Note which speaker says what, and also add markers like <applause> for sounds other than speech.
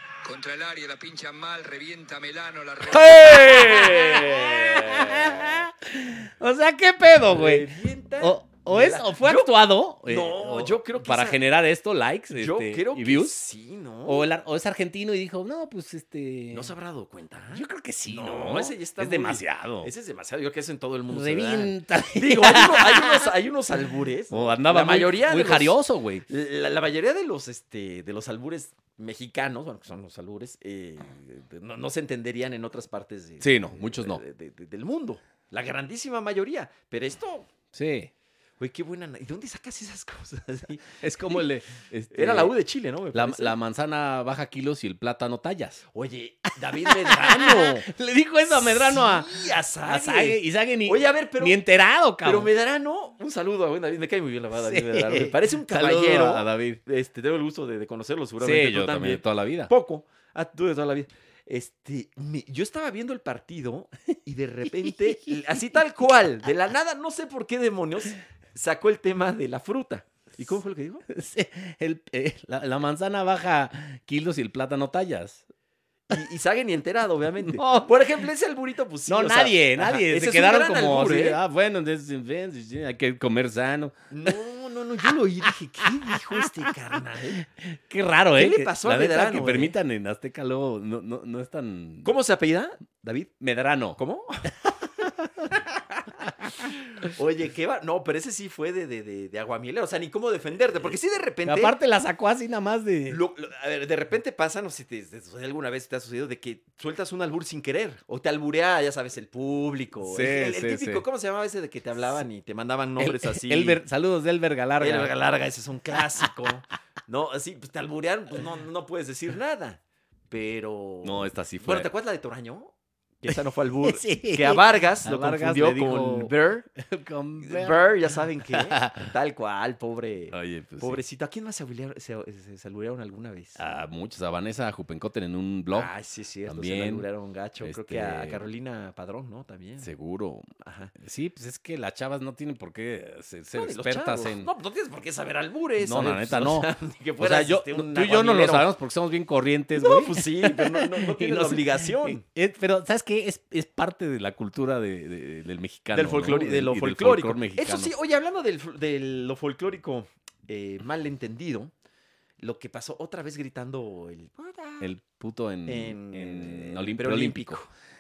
Speaker 1: contra el área, la pincha mal, revienta Melano, la revienta.
Speaker 2: <laughs> ¡Hey!
Speaker 3: <laughs> o sea, ¿qué pedo, güey? Oh,
Speaker 2: Revienta.
Speaker 3: O, o es, o fue
Speaker 2: Yo-
Speaker 3: actuado. eh,
Speaker 2: No,
Speaker 3: o-
Speaker 2: yo creo que
Speaker 3: Para
Speaker 2: esa-
Speaker 3: generar esto, likes
Speaker 2: Yo
Speaker 3: este,
Speaker 2: creo
Speaker 3: y
Speaker 2: que
Speaker 3: views.
Speaker 2: sí, ¿no?
Speaker 3: O, el ar- o es argentino y dijo, no, pues este.
Speaker 2: ¿No se habrá dado cuenta?
Speaker 3: Yo creo que sí,
Speaker 2: No,
Speaker 3: ¿no?
Speaker 2: ese ya está
Speaker 3: es
Speaker 2: muy-
Speaker 3: demasiado.
Speaker 2: Ese es demasiado. Yo creo que eso en todo el mundo se da.
Speaker 3: Revienta.
Speaker 2: Digo, hay, uno- hay unos, hay unos albures.
Speaker 3: <laughs> O andaba
Speaker 2: La
Speaker 3: muy,
Speaker 2: mayoría
Speaker 3: muy
Speaker 2: de los-
Speaker 3: jarioso, güey.
Speaker 2: La, la mayoría de los, este, de los albures mexicanos, bueno, que son los albures, eh, de- no, no se entenderían en otras partes de-
Speaker 3: Sí, no, muchos no.
Speaker 2: de- de- de- del mundo. La grandísima mayoría. Pero esto,
Speaker 3: Sí.
Speaker 2: Güey, qué buena. na- ¿Y dónde sacas esas cosas? <laughs> Sí.
Speaker 3: Es como <laughs> el. de, este,
Speaker 2: Era la U de Chile, ¿no? Me
Speaker 3: La,
Speaker 2: parece.
Speaker 3: la manzana baja kilos y el plátano tallas.
Speaker 2: Oye, David Medrano.
Speaker 3: <laughs> Le dijo eso a Medrano a,
Speaker 2: Sí, a Zague.
Speaker 3: a Zague, Y Zague ni,
Speaker 2: Oye, a ver, pero-
Speaker 3: ni
Speaker 2: Pero
Speaker 3: enterado, cabrón.
Speaker 2: Medrano, un saludo a buen David. Me cae muy bien la verdad, David
Speaker 3: Sí.
Speaker 2: Medrano. Me parece un
Speaker 3: Saludo
Speaker 2: caballero.
Speaker 3: a David.
Speaker 2: Este, tengo el gusto de, de conocerlo seguramente.
Speaker 3: Sí,
Speaker 2: tú
Speaker 3: yo también,
Speaker 2: también.
Speaker 3: toda la vida.
Speaker 2: Poco. Ah, tú de toda la vida. Este, me- yo estaba viendo el partido y de
Speaker 3: <laughs>
Speaker 2: repente, así tal cual, de la nada, no sé por qué demonios, sacó el tema de la fruta. ¿Y cómo fue lo que dijo?
Speaker 3: <laughs> Sí, el- eh, la, la manzana baja kilos y el plátano tallas.
Speaker 2: Y, y Sague ni enterado, obviamente.
Speaker 3: <laughs> No.
Speaker 2: Por ejemplo, ese alburito, pues sí,
Speaker 3: no,
Speaker 2: o sea,
Speaker 3: nadie,
Speaker 2: ajá,
Speaker 3: nadie.
Speaker 2: ese
Speaker 3: Se
Speaker 2: es un
Speaker 3: quedaron
Speaker 2: gran
Speaker 3: como
Speaker 2: albur,
Speaker 3: así,
Speaker 2: ¿eh?
Speaker 3: ah, bueno, entonces, en fin, sí, sí, hay que comer sano.
Speaker 2: No, no, no, yo lo oí y dije, ¿qué dijo este carnal?
Speaker 3: Qué raro,
Speaker 2: ¿Qué
Speaker 3: ¿eh?
Speaker 2: le
Speaker 3: Que
Speaker 2: pasó
Speaker 3: la
Speaker 2: a
Speaker 3: neta,
Speaker 2: Medrano,
Speaker 3: que
Speaker 2: eh?
Speaker 3: permitan en Azteca luego no, no, no es tan...
Speaker 2: ¿Cómo se apellida, David?
Speaker 3: Medrano.
Speaker 2: ¿Cómo? Oye, qué va. No, pero ese sí fue de, de, de, de aguamielero. O sea, ni cómo defenderte. Porque sí de repente.
Speaker 3: Aparte la sacó así nada más de...
Speaker 2: lo- lo- a ver, de repente pasa, no sé si te, te sucede alguna vez te ha sucedido, de que sueltas un albur sin querer. O te alburea, ya sabes, el público.
Speaker 3: Sí,
Speaker 2: el, el- el
Speaker 3: sí,
Speaker 2: típico,
Speaker 3: sí.
Speaker 2: ¿cómo se llamaba ese de que te hablaban y te mandaban
Speaker 3: El- eh,
Speaker 2: nombres así?
Speaker 3: Elber- saludos de Elber Galarga.
Speaker 2: Verga larga, ese es un
Speaker 3: <laughs>
Speaker 2: clásico. no, así, pues te alburearon, pues no, no puedes decir nada. Pero.
Speaker 3: No, esta sí fue.
Speaker 2: Bueno, ¿te acuerdas la de Toraño? Que esa no fue albur. <laughs>
Speaker 3: <laughs> Sí.
Speaker 2: Que a Vargas
Speaker 3: A
Speaker 2: lo
Speaker 3: Vargas
Speaker 2: confundió
Speaker 3: le dijo-
Speaker 2: con Bear.
Speaker 3: Con ver-
Speaker 2: Bear, ya saben
Speaker 3: <laughs>
Speaker 2: qué. Tal cual, pobre.
Speaker 3: Oye, pues sí.
Speaker 2: Pobrecito. ¿A quién más se, alburearon- se- se- se alburearon alguna vez?
Speaker 3: A muchos, a Vanessa Jupencoten en un blog.
Speaker 2: Ay, sí, es cierto. Se la
Speaker 3: también.
Speaker 2: alburearon gacho. Creo que a
Speaker 3: Este-
Speaker 2: Carolina Padrón, ¿no? También.
Speaker 3: Seguro.
Speaker 2: Ajá.
Speaker 3: Sí, pues es que las chavas no tienen por qué ser, ser
Speaker 2: No, ni los
Speaker 3: expertas
Speaker 2: chavos.
Speaker 3: en...
Speaker 2: No, no tienes por qué saber albures.
Speaker 3: No, la
Speaker 2: ¿sabes? <laughs>
Speaker 3: neta,
Speaker 2: O
Speaker 3: no.
Speaker 2: sea, ni que
Speaker 3: o sea,
Speaker 2: fueras,
Speaker 3: yo,
Speaker 2: este, un
Speaker 3: tú y yo no lo
Speaker 2: aguamilero.
Speaker 3: sabemos porque somos bien
Speaker 2: <laughs>
Speaker 3: corrientes,
Speaker 2: No,
Speaker 3: güey.
Speaker 2: pues sí, pero no, no, no
Speaker 3: <laughs> Y
Speaker 2: tienes
Speaker 3: no
Speaker 2: la
Speaker 3: sé-
Speaker 2: obligación.
Speaker 3: Eh, pero, ¿sabes qué? Es, es parte de la cultura de- de- del mexicano.
Speaker 2: Del
Speaker 3: ¿no?
Speaker 2: folclore,
Speaker 3: Y-
Speaker 2: de
Speaker 3: y
Speaker 2: lo
Speaker 3: del
Speaker 2: folclórico.
Speaker 3: folclor mexicano.
Speaker 2: Eso sí, oye, hablando del fol- de lo folclórico eh, mal entendido, lo que pasó otra vez gritando el...
Speaker 3: El puto en,
Speaker 2: En-
Speaker 3: Mm, en,
Speaker 2: en
Speaker 3: Olim-
Speaker 2: preolímpico.
Speaker 3: preolímpico.